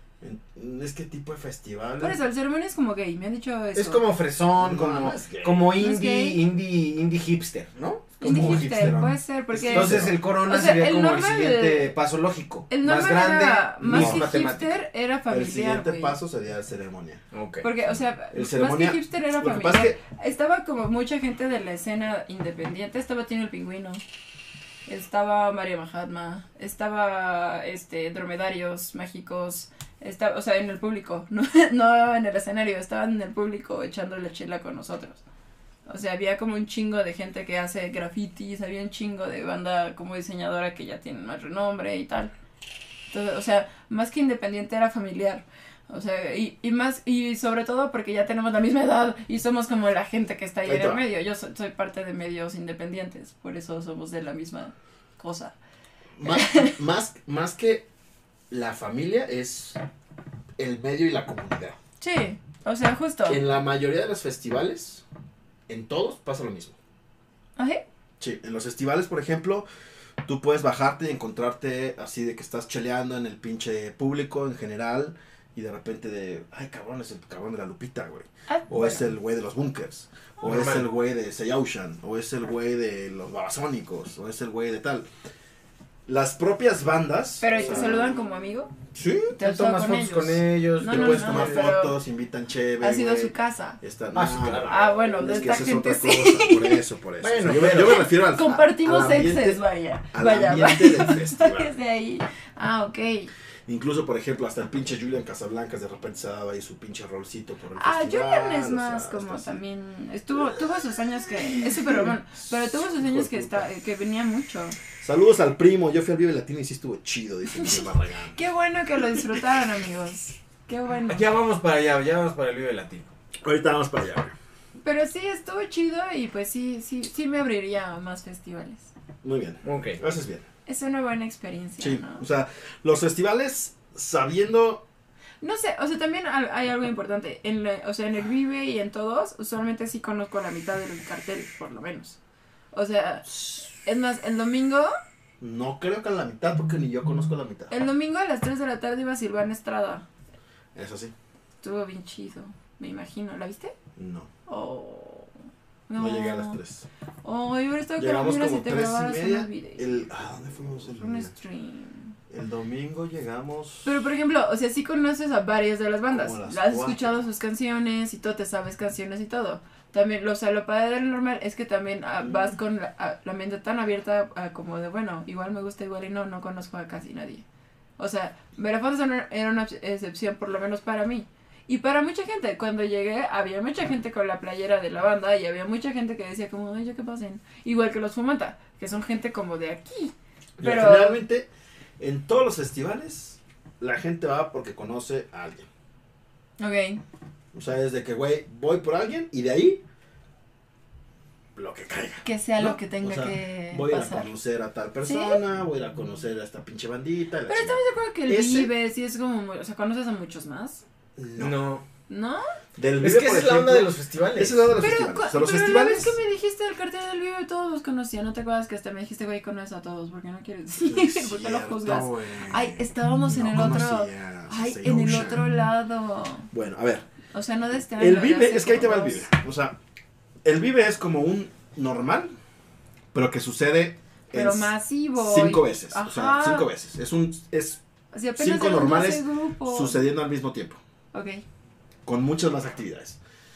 En- Es que tipo de festival. Por eso, el ceremonia es como gay, me han dicho eso. Es como fresón, No, como, no es gay. como es indie, gay. indie, indie hipster, ¿no? Indie Como hipster, hipsterón. puede ser, porque Entonces el corona O sea, sería el como el normal- siguiente paso lógico. el nombre más grande, era más misma que temática. hipster, era el familiar, siguiente güey. paso sería el ceremonia. Ok. Porque, o sea, El más que ceremonia- hipster era Lo que pasa familiar. es que Estaba como mucha gente de la escena independiente. Estaba Tino el Pingüino. Estaba María Mahatma. Estaba este dromedarios mágicos. Estaba, o sea, en el público. No, no en el escenario. Estaban en el público echando la chela con nosotros. O sea, había como un chingo de gente que hace grafitis. Había un chingo de banda como diseñadora que ya tienen más renombre y tal. Entonces, o sea, más que independiente era familiar. O sea, y, y más, y sobre todo porque ya tenemos la misma edad y somos como la gente que está ahí Ahí en te el va. medio. Yo so- soy, parte de medios independientes, por eso somos de la misma cosa. más, más, más que la familia es el medio y la comunidad. Sí, o sea, justo. En la mayoría de los festivales, en todos pasa lo mismo. Ajá. Sí, en los festivales, por ejemplo, tú puedes bajarte y encontrarte así de que estás cheleando en el pinche público en general y de repente de, ay cabrón, es el cabrón de la Lupita, güey. Ah, O es el güey de los bunkers. O Normal. es el güey de Seyaushan. O es el güey de los babasónicos. O es el güey de tal. Las propias bandas. Pero o te sea, saludan como amigo. Sí, Te has Tú tomas con fotos ellos. con ellos, No, te te no, puedes no, tomar pero- fotos, invitan chévere. Ha sido güey. su casa. Está- Ah, sí, no, claro. Ah, bueno, es de que esta esa es gente otra sí. cosa, Por eso, por eso. Bueno, yo, me- pero- yo me refiero al. Compartimos al ambiente- exes, vaya. al vaya, ambiente vaya. del festival. Desde ahí. Ah, ok. Incluso, por ejemplo, hasta el pinche Julian Casablancas de repente se daba ahí su pinche rolcito por el Ah, festival. Jordan es o sea, más está como así. también. Estuvo, tuvo sus años que. Es súper romano. Pero tuvo sus años que está, eh, que venía mucho. Saludos al primo, yo fui al Vive Latino y sí estuvo chido, dice Miguel Barragán. Qué bueno que lo disfrutaron, amigos. Qué bueno. Ya vamos para allá, ya vamos para el Vive Latino. Ahorita vamos para allá. güey. Pero sí, estuvo chido y pues sí, sí, sí me abriría a más festivales. Muy bien. Ok. Haces bien. Es una buena experiencia, Sí. ¿no? O sea, los festivales sabiendo. No sé, o sea, también al- hay algo importante. En la- o sea, en el Vive y en todos, usualmente sí conozco la mitad del cartel, por lo menos. O sea, es más, el domingo No creo que a la mitad, porque ni yo conozco la mitad. El domingo a las 3 de la tarde iba Silvana Estrada. Eso sí. Estuvo bien chido, me imagino. ¿La viste? No, Oh, no, llegué a las 3. Oh, yo hubiera estado con Llegamos Ramiro si como te 3 grabaras y unos media. videos. El, ah, ¿Dónde fuimos el Un domingo? stream. El domingo llegamos. Pero por ejemplo, o sea, sí conoces a varias de las bandas. Como las has cuatro. escuchado sus canciones y todo, te sabes canciones y todo. También, lo, o sea, lo padre del normal es que también ah, vas con la, a- la mente tan abierta a como de, bueno, igual me gusta, igual y no, no conozco a casi nadie. O sea, Verafón era una ex- excepción, por lo menos para mí. Y para mucha gente, cuando llegué, había mucha gente con la playera de la banda y había mucha gente que decía como, ay, ya que pasen. Igual que los Fumata, que son gente como de aquí. Mira, Pero- Generalmente, en todos los festivales, la gente va porque conoce a alguien. Ok. O sea, es de que, güey, voy por alguien y de ahí, lo que caiga. Que sea ¿no? lo que tenga O sea, que Voy a ir a pasar. conocer a tal persona, voy a ir a conocer a esta pinche bandita. la Pero chingada. estamos de acuerdo que el Ese- Vives y es como, muy- o sea, conoces a muchos más, No. No. ¿no? Del Es Vive, que esa por es la onda ejemplo, de los festivales. esa es la onda de los Pero, festivales. cu- O sea, los pero la festivales. vez que me dijiste del cartel del Vive, todos los conocía, ¿no te acuerdas que hasta me dijiste, güey, conoces a todos? porque no quieres decir? Sí, es ¿Por qué lo cierto, juzgas? güey. Ay, estábamos en No el otro... conocías, Ay, este, en el Ocean. otro lado. Bueno, a ver. O sea, no de este año. El de vive, hace es que ahí te va el como vive. O sea, el vive es como un normal, pero que sucede Pero en masivo. cinco y- veces. O sea, Ajá. cinco veces. Es un es O sea, apenas Cinco éramos normales ese grupo. sucediendo al mismo tiempo, Ok. con muchas más actividades.